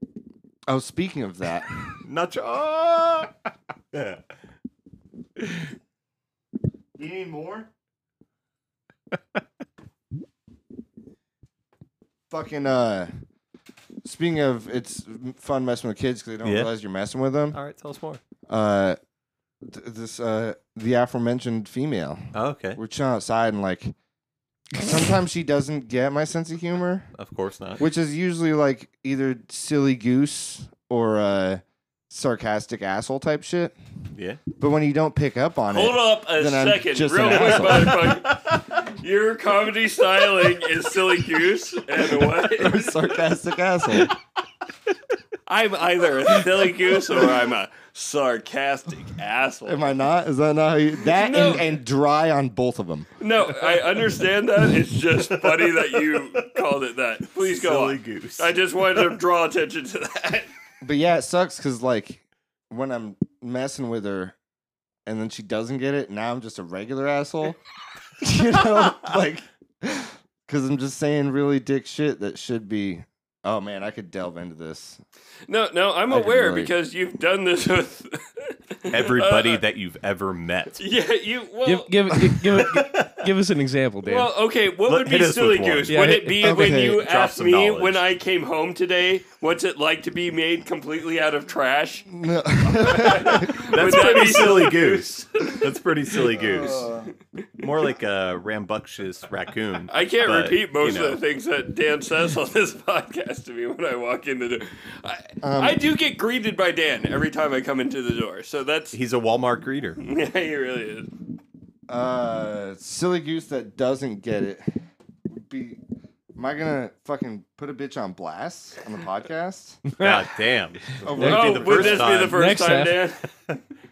Oh, speaking of that, Nacho. You need more? fucking uh, speaking of it's fun messing with kids because they don't Yeah. realize you're messing with them. All right, tell us more. Uh, th- this uh, the aforementioned female. Oh, okay. We're chilling outside and like sometimes she doesn't get my sense of humor. Of course not. which is usually like either silly goose or uh, sarcastic asshole type shit. Yeah. But when you don't pick up on Hold it, up a Then I'm second, just real an quick, motherfucker. Your comedy styling is silly goose and or what? sarcastic asshole. I'm either a silly goose or I'm a sarcastic asshole. Am I not? Is that not how you? That No. and, and dry on both of them. No, I understand that. It's just funny that you called it that. Please go Silly on. goose. I just wanted to draw attention to that. But yeah, it sucks because like when I'm messing with her, and then she doesn't get it. Now I'm just a regular asshole. you know, like because I'm just saying really dick shit that should be. Oh man, I could delve into this. No, no, I'm I can aware relate. because you've done this with Everybody Uh, that you've ever met. yeah, you. Well, Give give give give, give us an example, Dan. Well, okay, what Let- would be hit us with silly one. goose? Yeah, would hit- it be okay. when you Drop asked some me knowledge. when I came home today, what's it like to be made completely out of trash? No. Would That's that pretty be silly goose. That's pretty Uh, silly goose. More like a rambunctious raccoon. I can't but, repeat most you know, of the things that Dan says on this podcast to me when I walk in the door. I, Um, I do get greeted by Dan every time I come into the door, so that's He's a Walmart greeter. yeah, he really is. Uh, silly goose that doesn't get it would be. Am I gonna fucking put a bitch on blast on the podcast? God damn. Over- Would oh, be the would first this time. be the first Next time, half. Dan?